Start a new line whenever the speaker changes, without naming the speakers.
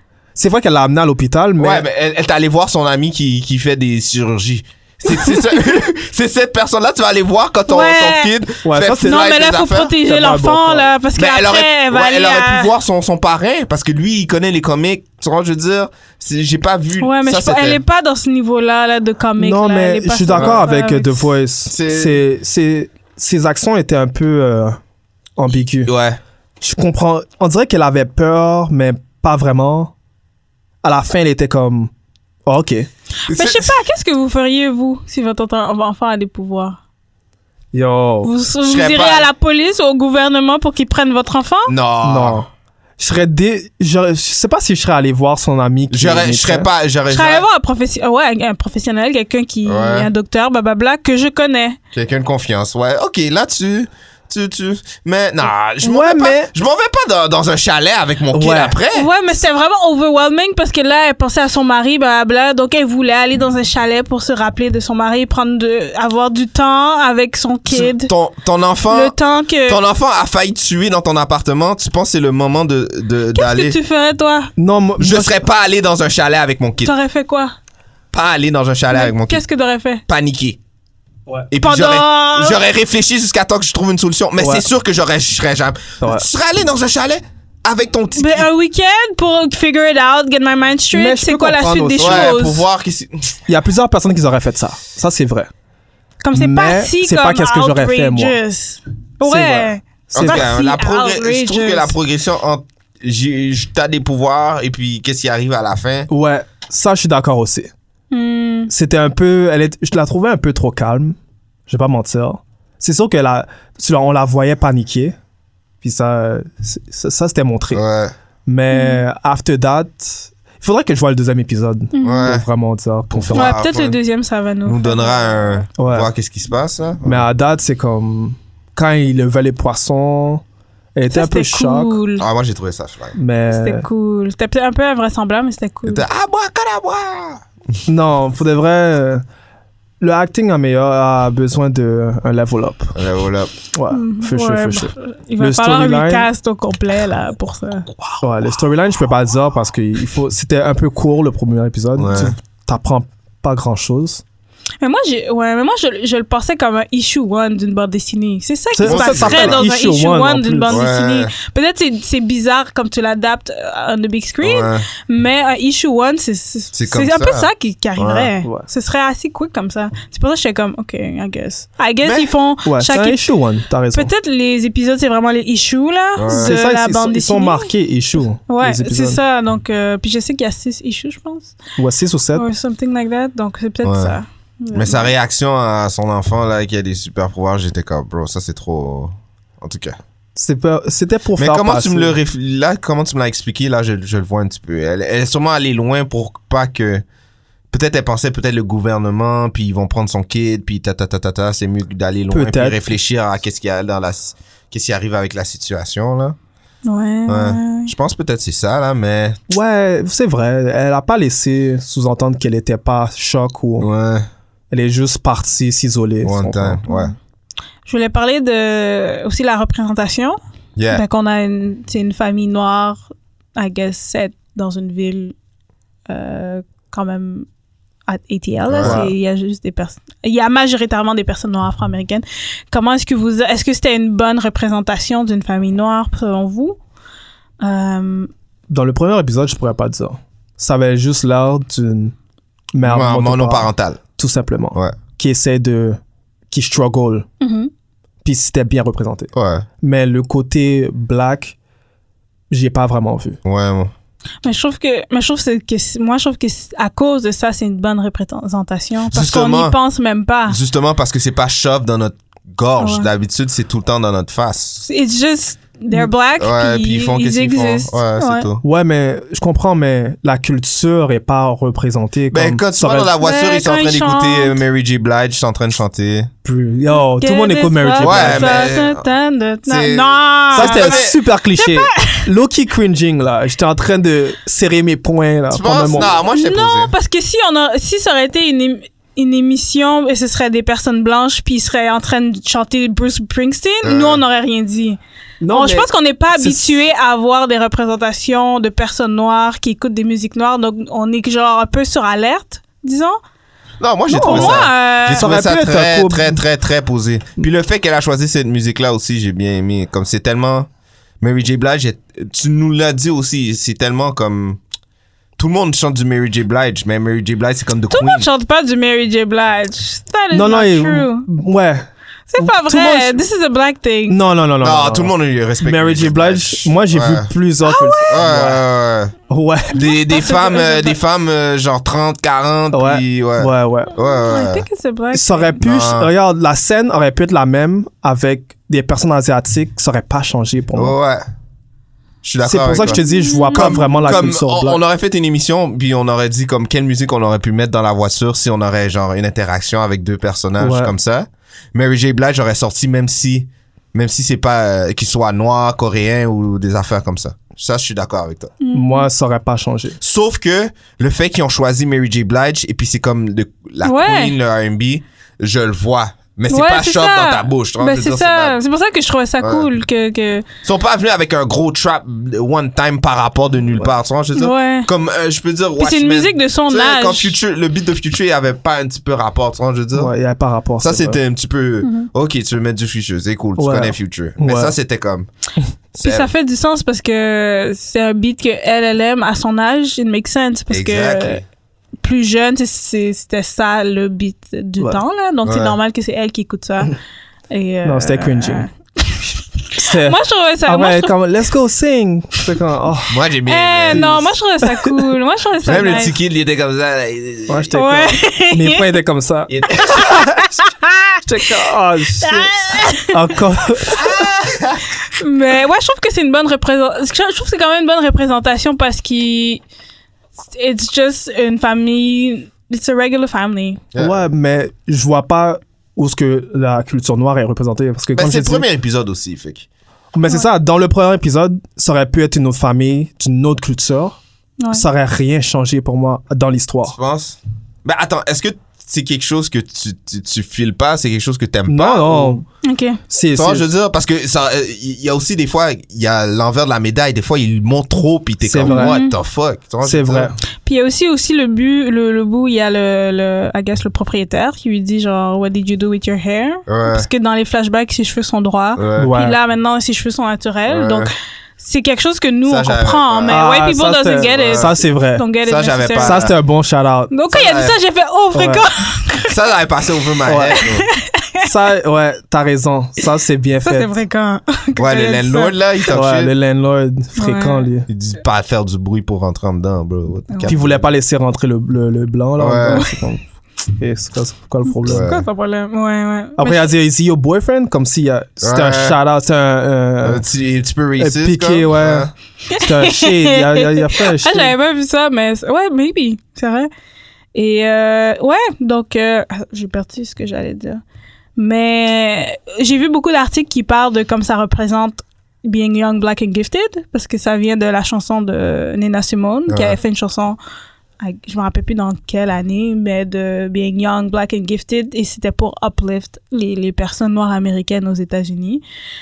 C'est vrai qu'elle l'a amené à l'hôpital, mais.
Ouais, mais elle, elle est allée voir son ami qui, qui fait des chirurgies. C'est c'est ça- c'est cette personne-là tu vas aller voir quand ton,
Ouais.
ton kid
Ouais,
fait
ça, c'est-
fly
Non, mais là,
des
faut
affaires.
protéger
T'as pas un
l'enfant,
bon
là, parce
Mais elle
qu'après,
aurait,
elle va
ouais,
aller
elle aurait
à-
pu voir son, son parrain parce que lui, il connaît les comics. Tu vois, je veux dire, c'est- j'ai pas vu.
Ouais, mais
ça,
je sais pas, elle
c'était-
est pas dans ce niveau-là, là, de comic.
non,
là. Elle
mais
est pas hein.
je suis
sur-
d'accord
ouais,
avec euh, The Voice. C'est, c'est, ses actions étaient un peu euh, ambiguës.
Ouais.
Je comprends. On dirait qu'elle avait peur, mais pas vraiment. À la fin, elle était comme. Ah, ok.
Mais je sais pas, qu'est-ce que vous feriez, vous, si votre enfant- enfant a des pouvoirs?
Yo.
Vous, vous
serais
irez
pas-
à la police ou au gouvernement pour qu'ils prennent votre enfant?
Non.
Non. Je serais dé... j'aurais- Je sais pas si je serais allé voir son ami. qui
J'aurais-
est
Je serais
médecin.
pas. J'aurais
Je
j'aurais-
travaille voir un, professi- euh, ouais, un professionnel, quelqu'un qui
Ouais.
un docteur, blablabla, que je connais.
Quelqu'un de confiance, ouais. Ok, là, tu, Tu, tu. Mais non, je m'en
Ouais,
vais,
mais-
pas- je m'en vais pas dans, dans un chalet avec mon kid
Ouais.
après.
Ouais, mais c'était vraiment overwhelming parce que là, elle pensait à son mari, blablabla. Donc, elle voulait aller dans un chalet pour se rappeler de son mari, prendre de, avoir du temps avec son
Tu-
kid.
Ton, ton enfant,
le temps que.
ton enfant a failli te tuer dans ton appartement. Tu penses que c'est le moment de, de- d'aller.
Qu'est-ce que tu ferais, toi?
Non, moi,
Je
moi,
serais pas allé dans un chalet avec mon kid.
T'aurais fait quoi?
Pas allé dans un chalet avec mon kid.
Qu'est-ce que t'aurais fait?
Paniqué.
Ouais.
Et puis
Pendant-
j'aurais, j'aurais réfléchi jusqu'à temps que je trouve une solution. Mais
Ouais.
c'est sûr que j'aurais, je serais jamais.
Ouais.
Tu serais allé dans un chalet avec ton petit.
Ben,
kid.
un week-end pour figure it out, get my mind
Mais
straight.
je
C'est
peux
quoi la suite
comprendre
des
aussi.
ouais,
choses?
pour voir qu'est-ce que
Il y a plusieurs personnes qui auraient fait ça. Ça, c'est vrai.
Comme c'est pas
Mais
si
c'est
comme
pas qu'est-ce que j'aurais fait, moi.
outrageous. Ouais.
vrai.
En
C'est
tout
vrai.
cas,
si
la progr- je trouve
outrageous.
que la progression entre j'ai- j'- t'as des pouvoirs et puis qu'est-ce qui arrive à la fin.
Ouais, ça, je suis d'accord aussi.
Hmm.
C'était un peu. Elle est, je la trouvais un peu trop calme. Je vais pas mentir. C'est sûr que la, tu la- on la voyait paniquer. Puis ça, euh, c'est- ça, ça, c'était montré.
Ouais.
Mais
Mm.
after that, il faudrait que je voie le deuxième épisode
Ouais.
pour vraiment dire confirmer.
Ouais,
Ah,
peut-être
ouais.
le deuxième, ça va nous.
Nous donnera un.
Ouais.
Voir qu'est-ce qui se passe Ah, là.
Mais à date, c'est comme quand il levait les poissons, elle était
Ça,
un peu
c'était
choc. Euh,
cool.
Ah, moi j'ai trouvé ça flag.
Mais
C'était cool. C'était peut-être un peu invraisemblable, mais c'était cool.
T'as- Ah, bois, calabra!
non, pour de vrai, euh, le acting en meilleur a besoin d'un level up.
Ouais, voilà.
Ouais, for sure,
Ouais,
for
bah,
sure.
Il va
Le
falloir
storyline-
un recast au complet là, pour ça. bah.
Ouais, le storyline, je peux pas le dire parce que il faut, c'était un peu court le premier épisode.
Ouais.
Tu t'apprends pas grand chose.
Mais moi, j'ai- ouais, mais moi je, je le pensais comme un issue one d'une bande dessinée. C'est ça qui
C'est-
se
ça
passerait
s'appelle
dans un
issue
issue
one,
one,
en plus.
d'une bande
Ouais.
dessinée. Peut-être c'est c'est bizarre comme tu l'adaptes euh, on the big screen,
Ouais.
mais un issue one, c'est c'est-
C'est comme
c'est un
ça.
peu ça qui, qui arriverait.
Ouais.
Ce serait assez quick comme ça. C'est pour ça que je suis comme, OK, I guess. I guess
Mais-
ils font
Ouais, c'est
chaque
un
ép-
issue one, t'as raison.
Peut-être les épisodes, c'est vraiment les issues, là,
Ouais.
de
C'est ça,
la
ils,
bande
sont, ils sont
dessinée.
marqués issue.
Ouais,
les
c'est
épisodes.
ça. Donc, euh, puis je sais qu'il y a six issues, je pense.
Ouais, 6 ou 7.
Or something like that. Donc, c'est peut-être
Ouais.
ça.
Mais sa réaction à son enfant là, qui a des super pouvoirs, j'étais comme, bro, ça c'est trop. En tout cas.
C'était pour
Mais
faire
comment
passer.
tu me le réf- là comment tu me l'as expliqué là je, je le vois un petit peu elle, elle est sûrement allée loin pour pas que peut-être elle pensait peut-être le gouvernement puis ils vont prendre son kid puis ta ta ta ta ta c'est mieux que d'aller loin puis
Peut-être.
réfléchir à qu'est-ce qu'il y a dans la qu'est-ce qui arrive avec la situation là
Ouais.
Ouais. je pense peut-être c'est ça là mais
Ouais, c'est vrai. Elle a pas laissé sous-entendre qu'elle était pas choc ou
ouais
elle est juste partie s'isoler.
one
son-
time ouais
Je voulais parler de aussi la représentation.
Ben,
yeah
Donc, on a une, c'est une famille noire, I guess, set dans une ville euh, quand même à ATL. là.
Ouais.
C'est- Il y a juste des personnes. Il y a majoritairement des personnes noires afro-américaines. Comment est-ce que vous. Est-ce que c'était une bonne représentation d'une famille noire selon vous? Euh,
Dans le premier épisode, je pourrais pas dire. Ça avait juste l'air d'une mère
Ouais,
monoparentale,
monoparental
tout simplement,
ouais
qui essaie de... qui struggle.
mhm.
Puis c'était bien représenté.
ouais
Mais le côté black, j'ai pas vraiment vu.
ouais ouais.
Mais je trouve que, mais je trouve c'est que c'est- moi je trouve que c'est- à cause de ça c'est une bonne représentation parce qu'on
Justement.
n'y pense même
Ah.
pas.
justement parce que c'est pas chauve dans notre gorge
Ouais.
d'habitude c'est tout le temps dans notre face
It's just they're black
ouais
puis,
puis ils font
ils
qu'est-ce qu'ils font ouais
existent.
c'est tout
Ouais, mais je comprends, mais la culture est pas représentée comme
Ben, quand tu
ça
vas
aurait
dans la
dû-
voiture,
Ouais,
ils sont en
quand
train
ils
d'écouter euh,
chantent.
Mary J. Blige, ils sont en train de chanter.
Plus- Yo, tout le monde
Get
écoute
this
Mary J.
fuck
Ouais,
Blige.
up,
mais-
dun, dun, dun, dun.
C'est-
Ah. Non.
Ça, c'était
mais-
super cliché. Loki cringing, là. J'étais en train de serrer mes poings, là.
Tu
pendant
penses?
mon-
Non, moi, je t'ai
Non,
posé.
parce que si on a, si ça aurait été une, ém- une émission et ce serait des personnes blanches puis ils seraient en train de chanter Bruce Springsteen,
Ouais.
nous on n'aurait rien dit.
Non,
Bon, je
mais-
pense qu'on n'est pas
c'est-
habitué à avoir des représentations de personnes noires qui écoutent des musiques noires, donc on est genre un peu sur alerte, disons.
Non, moi, j'ai
Non,
trouvé
Pour moi,
ça.
euh,
J'ai
Ça
trouvé
aurait
ça
pu être un
très,
couple.
très, très, très posé. Puis le fait qu'elle a choisi cette musique-là aussi, j'ai bien aimé. Comme c'est tellement. Mary J. Blige, est- tu nous l'as dit aussi, c'est tellement comme. Tout le monde chante du Mary J. Blige, mais Mary J. Blige, c'est comme The
tout le
Queen.
monde chante pas du Mary J. Blige. That is
Non, non,
not
et-
true.
ouais.
C'est pas
tout le
vrai.
monde-
This is a black thing.
Non, non, non,
Non,
non. non,
Ah, tout le
non.
monde respecte.
Mary J. Blige, moi, j'ai
Ouais.
vu plusieurs cultures.
Ouais,
Ah
ouais, ouais.
Ouais.
Des, des
Parce que-
femmes, euh, des femmes euh, genre 30, 40,
Ouais.
puis ouais. Ouais,
Ouais, ouais.
I
ouais.
think it's a black
Ça aurait pu,
Non.
regarde, la scène aurait pu être la même avec des personnes asiatiques, ça aurait pas changé pour moi.
Ouais, ouais. Je Oh, suis d'accord.
C'est pour
avec
ça que je
toi.
te dis, je vois pas
Comme-
vraiment la
comme
culture
on,
black.
on aurait fait une émission, puis on aurait dit comme quelle musique on aurait pu mettre dans la voiture si on aurait genre une interaction avec deux personnages
Ouais.
comme ça. Mary J. Blige aurait sorti même si Même si c'est pas euh, qu'ils soient noirs, coréens ou des affaires comme ça. Ça, je suis d'accord avec toi.
Moi, ça aurait pas changé.
Sauf que le fait qu'ils ont choisi Mary J. Blige et puis c'est comme le- la
Ouais.
queen, le R&B, je le vois. Mais c'est
Ouais,
pas
c'est
choc
ça.
dans ta bouche. tu vois,
Ben,
je veux
c'est
dire,
ça.
pas-
C'est pour ça que je trouvais ça
Ouais.
cool. Que, que...
Ils sont pas venus avec un gros trap one time par rapport de nulle part. Tu vois, je veux dire.
Ouais.
Comme euh, je peux dire
Puis c'est une
Watchmen.
musique de son
Tu sais,
âge.
Quand Future, le beat de Future, il avait pas un petit peu rapport, tu vois, je veux dire.
Ouais, il y avait pas rapport.
Ça,
c'est vrai.
c'était un petit peu.
Mhm.
Ok, tu veux mettre du Future, c'est cool, tu
Ouais.
connais Future. Mais
Ouais.
ça, c'était comme.
Puis ça fait du sens parce que c'est un beat que elle, elle aime à son âge. It makes sense parce
Exactly.
que plus jeune, c'est- c'est- c'était ça le beat du
Ouais.
temps. là. Donc c'est
Ouais.
normal que c'est elle qui écoute ça. Et, euh,
Non, c'était cringing. C'était-
Moi, je trouvais ça.
Ah
moi, je
ouais,
trouvais-
comme, let's go sing. C'était comme, oh.
Moi, j'ai
Eh,
bien. aimé.
non, moi, je trouvais ça cool. Moi, je trouvais ça
Même le
nice.
ticket, il était comme ça. là, il- Ben,
Ouais, j'étais
Ouais.
comme, mes points étaient comme ça.
il était-
J'étais comme, oh shit.
Ah!
Encore.
Mais ouais, je trouve que c'est une bonne représentation. Je trouve que c'est quand même une bonne représentation parce qu'il. It's just une famille. It's a regular family.
Yeah.
Ouais, mais je vois pas où ce que la culture noire est représentée. Parce que,
Ben,
comme
c'est
j'ai
le
dit.
premier épisode aussi, fait que.
Mais c'est ça, dans le premier épisode, ça aurait pu être une autre famille, d'une autre culture.
Ouais.
Ça aurait rien changé pour moi dans
Tu
l'histoire.
penses? Ben, attends, est-ce que c'est quelque chose que tu, tu, tu files pas? C'est quelque chose que t'aimes pas?
Non, non.
Ok.
Tu
C'est.
vois,
c'est-
je veux dire, parce que ça, euh, il y a aussi des fois, il y a l'envers de la médaille. Des fois, ils montrent trop, puis t'es
C'est
comme,
vrai.
what the fuck? Tu vois, je
C'est
veux dire,
vrai.
Puis il y a aussi, aussi le but, le, le bout, il y a le, le, I guess, le propriétaire qui lui dit genre, What did you do with your hair?
Ouais.
Parce que dans les flashbacks, ses cheveux sont droits.
Ouais.
Ouais.
Puis là, maintenant, ses cheveux sont naturels.
Ouais. Donc,
Donc, c'est quelque chose que nous,
Ça,
on
j'avais
comprend.
pas.
Mais
Ah,
white people
ça,
doesn't
c'était-
get it.
Ça, c'est vrai.
Don't get it
Ça, j'avais pas.
necessarily.
Ça, c'était un bon shout-out.
Donc, quand il a dit
Ouais.
ça, j'ai fait, oh,
Ouais.
fréquent!
ça, j'avais passé au feu ma
Ouais.
tête, ouais.
Ça, ouais, t'as raison. Ça, c'est bien
Ça,
fait.
c'est fréquent. Quand
Ouais,
il
le
a dit ça.
landlord, là, il talk
Ouais,
shit.
le landlord fréquent,
Ouais.
lui.
Il dit pas faire du bruit pour rentrer en dedans, bro. What the
Puis il voulait pas laisser rentrer le, le, le blanc, là.
Ouais.
Donc, c'est comme, Ok, c'est quoi, c'est quoi le problème?
Ouais.
Quoi, ton problème? Ouais, ouais.
Après, il
Mais-
a dit, is he your boyfriend? Comme si euh, c'était un
Ouais.
shout-out, c'était un, euh,
Un petit, un petit peu
un
raciste.
piqué,
comme.
ouais. C'était un shade. Il a, il a- il a fait un
ah,
shade.
j'avais pas vu ça, mais c'est- ouais, maybe. C'est vrai. Et euh, ouais, donc, euh, ah, j'ai perdu ce que j'allais dire. Mais j'ai vu beaucoup d'articles qui parlent de comme ça représente Being Young, Black and Gifted, parce que ça vient de la chanson de Nina Simone, qui
Ouais.
avait fait une chanson, à- je me rappelle plus dans quelle année, mais de Being Young, Black and Gifted, et c'était pour uplift les, les personnes noires américaines aux États-Unis.